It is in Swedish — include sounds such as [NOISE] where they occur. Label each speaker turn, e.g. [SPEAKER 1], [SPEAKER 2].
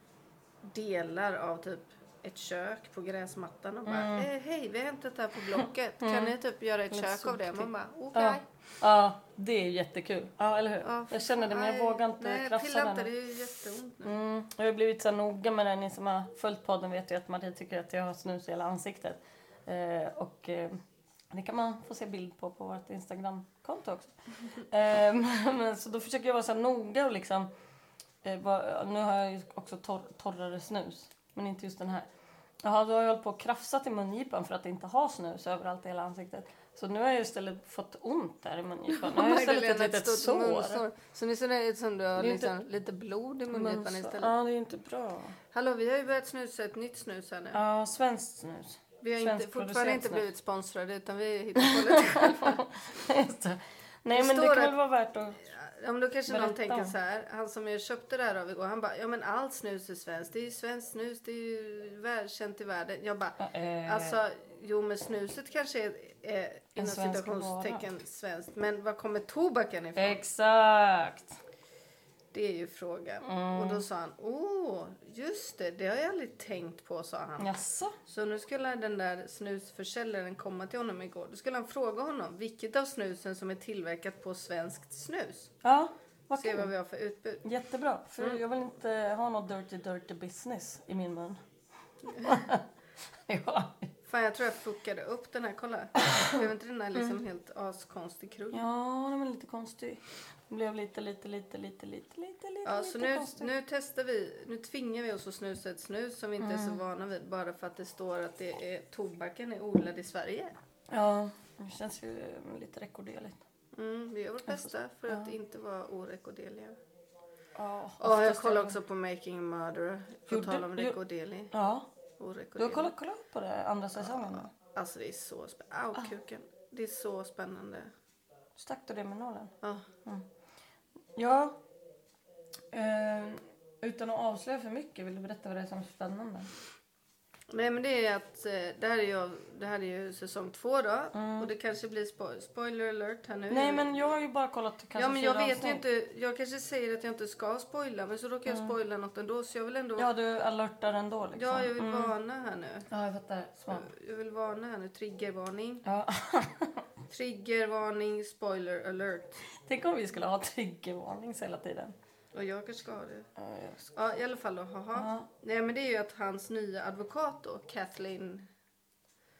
[SPEAKER 1] delar av typ ett kök på gräsmattan och bara eh, hej vi har hämtat det här på blocket, kan ni typ göra ett
[SPEAKER 2] Mm. Lite
[SPEAKER 1] kök av det? Man
[SPEAKER 2] soptipp.
[SPEAKER 1] bara okej.
[SPEAKER 2] Ja, ja, det är ju jättekul. Ja, eller hur?
[SPEAKER 1] Ja,
[SPEAKER 2] jag känner det men jag
[SPEAKER 1] nej,
[SPEAKER 2] vågar inte
[SPEAKER 1] Nej,
[SPEAKER 2] krafsa
[SPEAKER 1] pilla
[SPEAKER 2] den.
[SPEAKER 1] inte, det är ju jätteont nu.
[SPEAKER 2] Mm, jag har blivit så noga med det. Ni som har följt podden vet ju att Marie tycker att jag har snus i hela ansiktet. Eh, och eh, det kan man få se bild på på vårt Instagramkonto
[SPEAKER 1] [LAUGHS]
[SPEAKER 2] också. eh, men, så då försöker jag vara så här noga och liksom... Eh, bara, nu har jag ju också torr, torrare snus, men inte just den här. Jaha, då har jag hållit på och krafsat i mungipan för att inte ha snus överallt i hela ansiktet. Så nu har jag istället fått ont där i mungipan. Nu har
[SPEAKER 1] [LAUGHS]
[SPEAKER 2] jag istället ett litet sår.
[SPEAKER 1] Så nu ser det ut som du har
[SPEAKER 2] Det är inte-
[SPEAKER 1] liksom lite blod i
[SPEAKER 2] Men
[SPEAKER 1] mungipan
[SPEAKER 2] så-
[SPEAKER 1] istället.
[SPEAKER 2] Ja, det är ju inte bra.
[SPEAKER 1] Hallå, vi har ju börjat snusa ett nytt snus här nu.
[SPEAKER 2] Ja, svenskt snus.
[SPEAKER 1] vi har inte,
[SPEAKER 2] svenskproducerat
[SPEAKER 1] fortfarande inte
[SPEAKER 2] snus.
[SPEAKER 1] blivit sponsrade utan vi hittar på
[SPEAKER 2] [LAUGHS]
[SPEAKER 1] lite själva.
[SPEAKER 2] Just det. Nej,
[SPEAKER 1] Det
[SPEAKER 2] men det
[SPEAKER 1] står
[SPEAKER 2] kan
[SPEAKER 1] att-
[SPEAKER 2] väl vara värt att...
[SPEAKER 1] Ja, men då kanske någon
[SPEAKER 2] Berätta.
[SPEAKER 1] tänker så här. Han som jag köpte det här av igår, han bara, ja men allt snus är svenskt. Det är ju svenskt snus, det är ju välkänt i världen. Jag bara,
[SPEAKER 2] eh,
[SPEAKER 1] alltså jo men snuset kanske är, är inom
[SPEAKER 2] svensk
[SPEAKER 1] citationstecken svenskt. Men var kommer tobaken ifrån?
[SPEAKER 2] Exakt.
[SPEAKER 1] Det är ju frågan. Och
[SPEAKER 2] Mm.
[SPEAKER 1] då sa han, åh, just det, det har jag aldrig tänkt på, sa han.
[SPEAKER 2] Jaså?
[SPEAKER 1] Så nu skulle den där snusförsäljaren komma till honom igår. Då skulle han fråga honom vilket av snusen som är tillverkat på svenskt snus.
[SPEAKER 2] Ja, Mm. vad
[SPEAKER 1] Se vad
[SPEAKER 2] kul.
[SPEAKER 1] vi har för utbud.
[SPEAKER 2] Jättebra, för jag vill inte ha något dirty, dirty business i min mun. [LAUGHS] ja.
[SPEAKER 1] Fan jag tror jag fuckade upp den här,
[SPEAKER 2] [COUGHS]
[SPEAKER 1] kolla. Blev inte den här liksom helt askonstig krull?
[SPEAKER 2] Mm. ja, den var lite konstig. Den blev lite, lite, lite, lite, lite, lite, lite,
[SPEAKER 1] Ja, så
[SPEAKER 2] lite
[SPEAKER 1] nu,
[SPEAKER 2] konstig.
[SPEAKER 1] nu testar vi, nu tvingar vi oss att snusa ett snus som vi inte
[SPEAKER 2] Mm.
[SPEAKER 1] är så vana vid bara för att det står att det är, tobaken är odlad i Sverige.
[SPEAKER 2] Ja, det känns ju eh, lite rekorderligt.
[SPEAKER 1] Mm, vi gör vårt bästa för att inte vara orekorderliga.
[SPEAKER 2] Ja,
[SPEAKER 1] Ja, jag
[SPEAKER 2] oftast är
[SPEAKER 1] kollar
[SPEAKER 2] det-
[SPEAKER 1] också på Making a Murderer. På
[SPEAKER 2] Gjorde-
[SPEAKER 1] tal om
[SPEAKER 2] gjorde-
[SPEAKER 1] rekorderlig.
[SPEAKER 2] Ja, du har
[SPEAKER 1] Orekorderlig.
[SPEAKER 2] kollat, kollat på det andra säsongen? då?
[SPEAKER 1] Alltså det är så
[SPEAKER 2] Ah.
[SPEAKER 1] spännande. Au, kuken. Det är så spännande.
[SPEAKER 2] Stack du det med nålen?
[SPEAKER 1] Ja.
[SPEAKER 2] Ja. Eh, utan att avslöja för mycket, vill du berätta vad det är som är spännande?
[SPEAKER 1] Nej men det är att eh, det här är ju, det här är ju säsong två då. Och det kanske blir spo- spoiler alert här nu.
[SPEAKER 2] Mm. Nej, men jag har ju bara kollat kanske
[SPEAKER 1] Ja men jag
[SPEAKER 2] fyra
[SPEAKER 1] vet ju
[SPEAKER 2] avsnitt. Mm.
[SPEAKER 1] inte. Jag kanske säger att jag inte ska spoila men så råkar jag spoila något ändå så jag vill ändå.
[SPEAKER 2] Ja, du alertar ändå liksom.
[SPEAKER 1] Ja, jag vill varna här nu.
[SPEAKER 2] Ja, jag fattar. Smart.
[SPEAKER 1] Jag vill varna här nu. Triggervarning.
[SPEAKER 2] Ja. [LAUGHS]
[SPEAKER 1] Triggervarning, spoiler alert.
[SPEAKER 2] Tänk om vi skulle ha triggervarnings hela tiden.
[SPEAKER 1] Och jag kanske ska ha det.
[SPEAKER 2] Ja, jag ska-
[SPEAKER 1] Ja, i alla fall då. Haha.
[SPEAKER 2] Ja.
[SPEAKER 1] Nej, men det är ju att hans nya advokat då, Kathleen...